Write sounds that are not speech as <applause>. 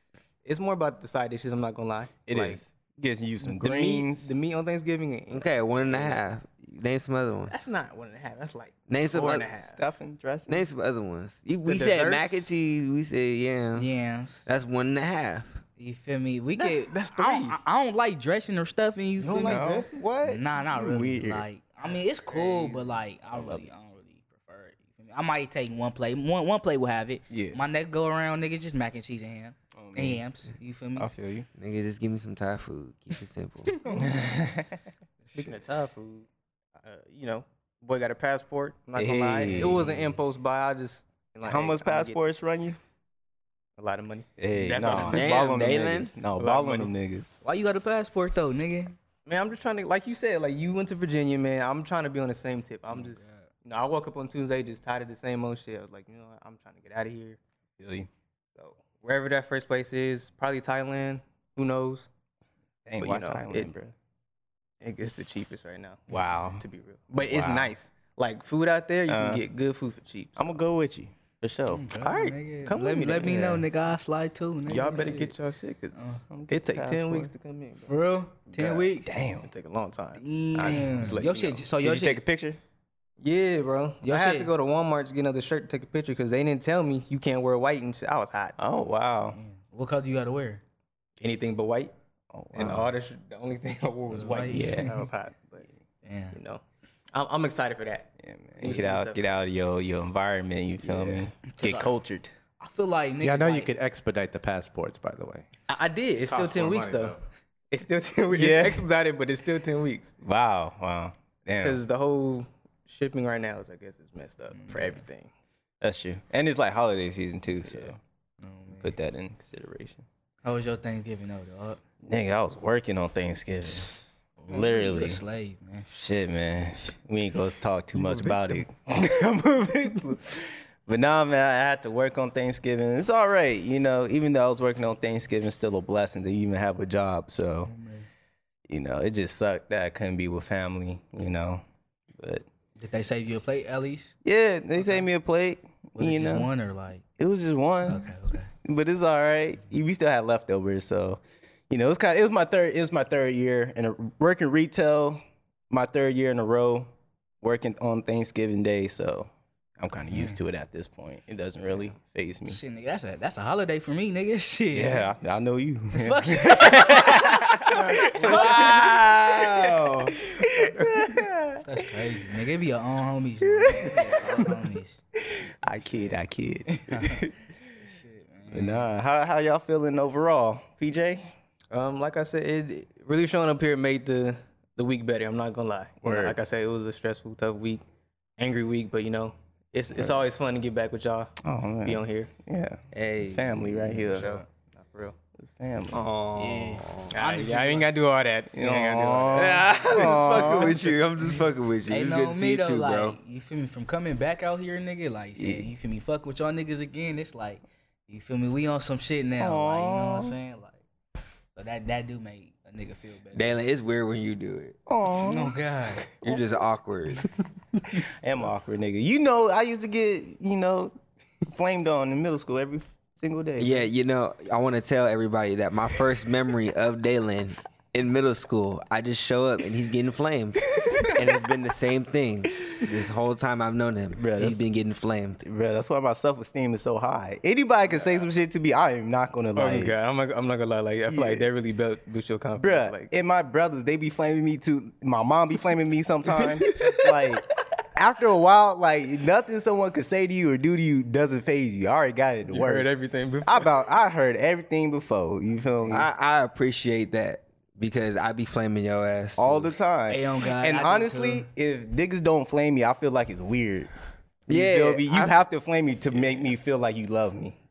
It's more about the side dishes. I'm not gonna lie. It is. Like, Gets you some The meat, greens. the meat on Thanksgiving. Ain't, okay, one and a half. Name some other <laughs> ones. that's not one and a half. That's like Name some four and a other. half. stuffing, dressing. Name some other ones. You- We said mac and desserts? cheese. We said yams. Yams. That's one and a half. You feel me? We That's- get that's I don't, three. I- I don't like dressing or stuffing. You, feel don't me? like dressing? What? Nah, not You really. Weird. Like, I mean, it's cool, but like, I, don't really, I don't really prefer it. You feel me? I might take one plate. One one plate will have it. Yeah. My next go around, nigga, just mac and cheese and ham and yams. You feel me? I feel you. Mm-hmm. Nigga, just give me some Thai food. Keep it simple. <laughs> Speaking of Thai food, uh, you know, boy got a passport. I'm not gonna lie. It was an Hey. impulse buy. I just like, How hey, much I'ma get passports run you? A lot of money. Hey, That's no, all I'm nah, saying. ball on them Damn, niggas. No, Dalen. ball on them niggas. Why you got a passport though, nigga? Man, I'm just trying to, like you said, like you went to Virginia, man. I'm trying to be on the same tip. I'm just, you know, I woke up on Tuesday just tired of the same old shit. I was like, you know, what? I'm trying to get out of here. Feel you. So wherever that first place is, probably Thailand. Who knows? Ain't But, watch you know, Thailand, it- bro. It- It's the cheapest right now, Wow. to be real. But it's Wow. nice. Like food out there, you Uh, can get good food for cheap. I'm gonna go with you for sure. All right, Nigga, come let with me me let then. me know, nigga. I slide too. Nigga. Y'all better Shit. get y'all shit Uh, because I'm it getting take ten weeks passport. to come in. Bro. for real. Ten weeks. Damn. It take a long time. I just- Damn. just let Your you shit. know. So Did your you shit. take a picture? Yeah, bro. Your I had shit- to go to Walmart to get another shirt to take a picture because they didn't tell me you can't wear white and shit. I was hot. Oh wow. what color do you gotta wear? Uh, Anything but white. Oh wow. And all the sh- the only thing I wore was white. White. Yeah. <laughs> I was hot, but Yeah. you know, I'm, I'm excited for that. Yeah, It man. was Get good out, stuff. get out of your your environment. You feel me? Get cultured. I feel like nigga. Yeah, I know you like- could expedite the passports, by the way. I, I did. It's still Cost ten more weeks money, though. though. It's still <laughs> ten weeks. Yeah. It's expedited, but it's still ten weeks Wow, wow. Damn, because the whole shipping right now is, I guess, is messed up for everything. that's true. Oh, And it's like holiday season too, so put that in consideration. How was your Thanksgiving though, dog? Nigga, I was working on Thanksgiving. Mm-hmm. You a Literally. slave, man. Shit, man. We ain't gonna talk too much about it. <laughs> I'm a victim. But nah, man, I had to work on Thanksgiving. It's all right, you know. Even though I was working on Thanksgiving, it's still a blessing to even have a job. So, you know, it just sucked that I couldn't be with family, you know. But Did they save you a plate at least? yeah, they saved me a plate. Was you it know, just one <laughs> or like? it was just one. Okay, okay. but it's all right. We still had leftovers, so you know, it was kind of it was my third it was my third year and working retail, my third year in a row working on Thanksgiving Day, so I'm kind of used to it at this point. It doesn't really phase me. <laughs> <laughs> Shit, nigga, that's a that's a holiday for me, nigga. Shit. Yeah, I, I know you. Fuck it. wow. That's crazy, nigga. It be your own homies. yo. It be <laughs> your own homies. <laughs> I kid, I kid. But nah, how how y'all feeling overall, PJ? Um, like I said, it it- really showing up here made the the week better. I'm not gonna lie. You know, Word. like I said, it was a stressful, tough week, angry week, but you know, it's it's always fun to get back with y'all. Oh Be man, on here, yeah, it's family right here. Not for real. It's family. I, yeah, I ain't gotta do all that. You ain't gotta do all that. <laughs> I'm just fucking with you. I'm just fucking with you. Hey, It's no, good to see me you though, too, like, bro. you feel me? From coming back out here, nigga, like, shit, you feel me? Fuck with y'all niggas again. It's like, you feel me? We on some shit now, like, you know what I'm saying? Like, so that that do make a nigga feel better. Dalen, it's weird when you do it. oh God, You're just <laughs> awkward. am awkward, nigga. You know, I used to get you know flamed on in middle school every single day. Yeah, you know, I want to tell everybody that my first memory of Dalen in middle school, I just show up and he's getting <laughs> flamed. and it's been the same thing this whole time I've known him. Bruh, that's- he's been getting flamed. Bro, that's why my self esteem is so high. Anybody can say some shit to me. I am not gonna Oh lie. god, I'm not, I'm not gonna lie. Like I feel like that really built boost your confidence. Bruh, Like and my brothers, they be flaming me too. My mom be flaming me <laughs> sometimes. like, after a while, like nothing someone could say to you or do to you doesn't phase you. I already got it. The you worst. heard everything before. I about I heard everything before. You feel me? I, I appreciate that because I be flaming your ass. all too. the time. Hey, on God, and I uh, do honestly, too. if niggas don't flame me, I feel like it's weird. You Yeah, feel me? You I- have to flame me to make me feel like you love me.